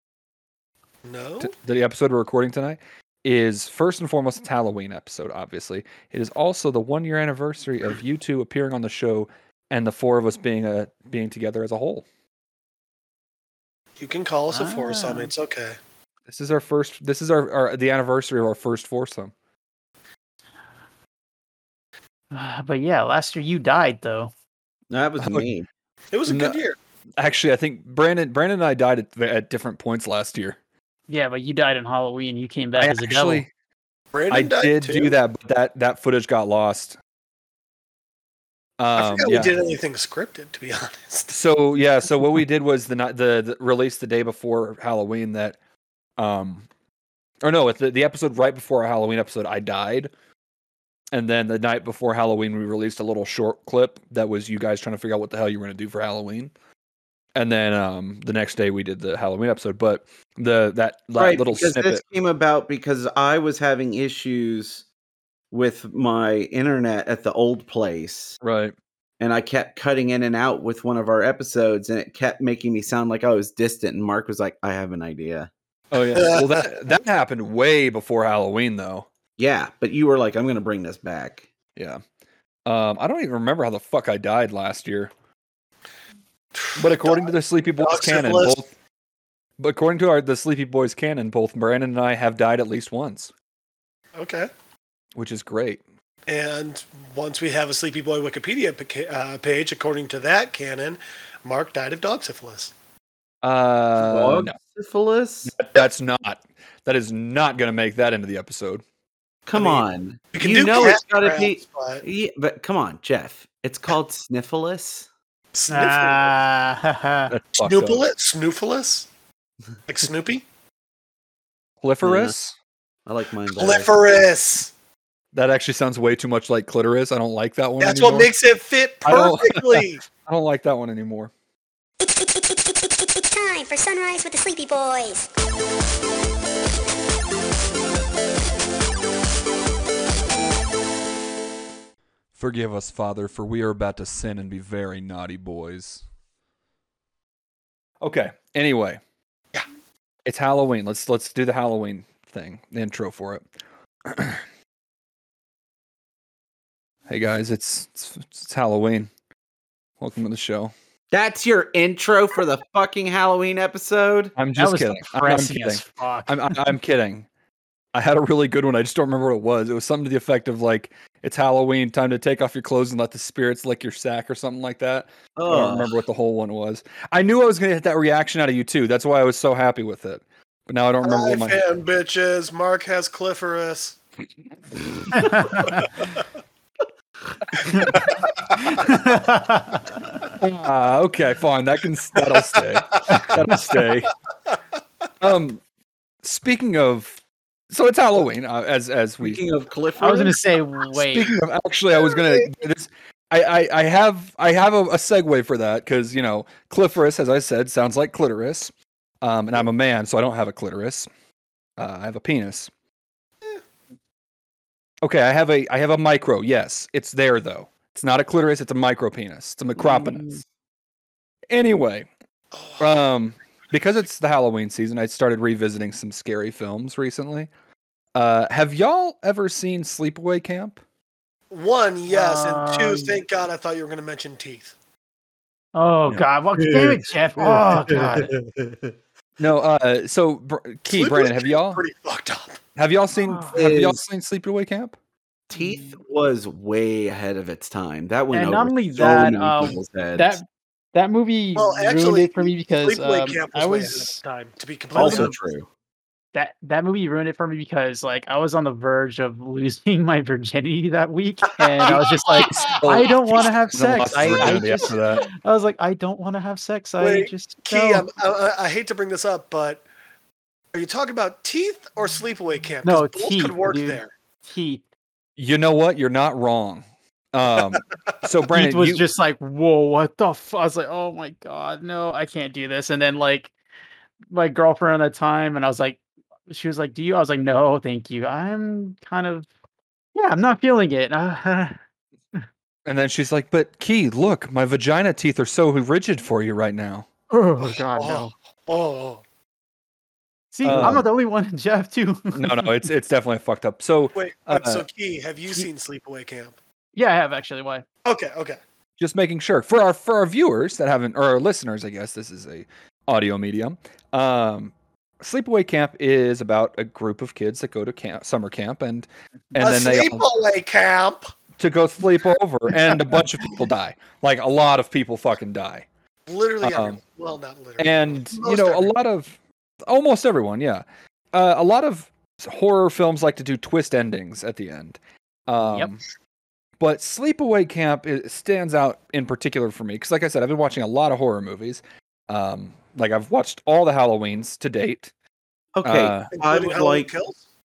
No. T- the episode we're recording tonight is first and foremost it's Halloween episode. Obviously, it is also the one year anniversary of you two appearing on the show and the four of us being a being together as a whole. You can call us a foursome. Ah. It's okay. This is our first. This is our, our the anniversary of our first foursome. Uh, but yeah, last year you died though. That was Oh, me. It was a No. good year. Actually, I think Brandon Brandon and I died at, at different points last year. Yeah, but you died on Halloween. You came back I as a actually devil. Brandon I died did too. do that, but that that footage got lost. I Um, forgot yeah. we did anything scripted, to be honest. So yeah, so what we did was the night the, the release the day before Halloween that, um, or no, it's the the episode right before our Halloween episode I died, and then the night before Halloween we released a little short clip that was you guys trying to figure out what the hell you were gonna do for Halloween, and then um the next day we did the Halloween episode, but the that, that right, little because snippet this came about because I was having issues with my internet at the old place, right and I kept cutting in and out with one of our episodes, and it kept making me sound like I was distant. And Mark was like, "I have an idea." oh yeah well that that happened way before Halloween though Yeah, but you were like, "I'm going to bring this back." Yeah. Um, I don't even remember how the fuck I died last year. But according to the Sleepy Boys Dogs have canon, lists. both but according to our the Sleepy Boys canon, both Brandon and I have died at least once, Okay. which is great. And once we have a Sleepy Boy Wikipedia pa- uh, page, according to that canon, Mark died of dog syphilis. Uh, Dog no, syphilis? that's not. That is not going to make that into the episode. Come I on. We can You do know cat it's gotta grabs, be- but Yeah, but come on, Jeff. It's called sniffilus. sniffle- Ah, ha, ha. That's fucked up. Snoopilis? Snoophilus? Like Snoopy? Clifferus? I like mine better. Clifferus. That actually sounds way too much like clitoris. I don't like that one. That's anymore. what makes it fit I don't- perfectly. I don't like that one anymore. It's, it's, it's, it's, it's, it's, it's time for Sunrise with the Sleepy Boys. Forgive us, Father, for we are about to sin and be very naughty boys. Okay. Anyway. Yeah. It's Halloween. Let's let's do the Halloween thing, the intro for it. hey guys, it's, it's it's Halloween. Welcome to the show. That's your intro for the fucking Halloween episode? I'm that just was kidding. I'm, I'm depressing kidding. as fuck. I'm, I'm, I'm kidding. I had a really good one. I just don't remember what it was. It was something to the effect of like, "It's Halloween, time to take off your clothes and let the spirits lick your sack" or something like that. I don't Oh, remember what the whole one was. I knew I was going to get that reaction out of you too. That's why I was so happy with it. But now I don't remember Hi, what my. fan bitches. Mark has Clifferus. Ah, okay, fine. That can that'll stay. That'll stay. Um, speaking of, so it's Halloween. Uh, as as we speaking of Clifford. I was gonna say, wait, Speaking of, actually, I was gonna. This, I, I, I have I have a, a segue for that because you know clitoris, as I said, sounds like clitoris, um, and I'm a man, so I don't have a clitoris. Uh, I have a penis. Okay, I have a I have a micro. Yes, it's there though. It's not a clitoris. It's a micro penis. It's a micropenis. Anyway, um, because it's the Halloween season, I started revisiting some scary films recently. Uh, have y'all ever seen Sleepaway Camp? One, yes, and two. Um, Thank God, I thought you were going to mention teeth. oh Yeah. god, well, damn it, Jeff! Oh god, No, uh, so Br- Key Sleepaway Brandon, have Camp's y'all Pretty fucked up. have y'all seen Oh. have y'all Is- seen Sleepaway Camp? Teeth was way ahead of its time. That went And over not only so that, many um, people's heads. that that movie Well, ruined actually, it for me because Sleepaway um, Camp I was, way ahead of its was time. To be completely also honest. true. that that movie ruined it for me because like I was on the verge of losing my virginity that week, and I was just like, Oh, I don't want to have sex. I, I just that. I was like, I don't want to have sex. I Wait, just Key, don't." I'm, I, I, I hate to bring this up, but are you talking about teeth or sleepaway camp? 'Cause No, both teeth, could work dude. there. Keith, You know what? You're not wrong. Um, so Brandon, Keith was you, just like, whoa, what the fuck? I was like, oh my god, no, I can't do this. And then like my girlfriend at the time, and I was like, she was like, do you? I was like, Oh no, thank you. I'm kind of, yeah, I'm not feeling it. And then she's like, "But Key, look, my vagina teeth are so rigid for you right now." Oh God, no. Oh, oh, See, I'm Um not the only one. Jeff too. No, no, it's it's definitely fucked up. So wait. Uh, so Key, have you seen Sleepaway Camp? yeah, I have actually. Why? Okay, okay. just making sure for our for our viewers that haven't or our listeners, I guess this is a audio medium. Um, sleepaway camp is about a group of kids that go to camp, summer camp, and and a then they all, Sleepaway Camp. to go sleep over, and a bunch of people die. Like a lot of people fucking die. Um, Literally, everyone. well, not literally. and you Most know everyone. a lot of almost everyone yeah uh, a lot of horror films like to do twist endings at the end um, Yep. but sleepaway camp i stands out in particular for me because like i said i've been watching a lot of horror movies um, like i've watched all the halloweens to date Okay, Uh, I Including would Halloween like Kills?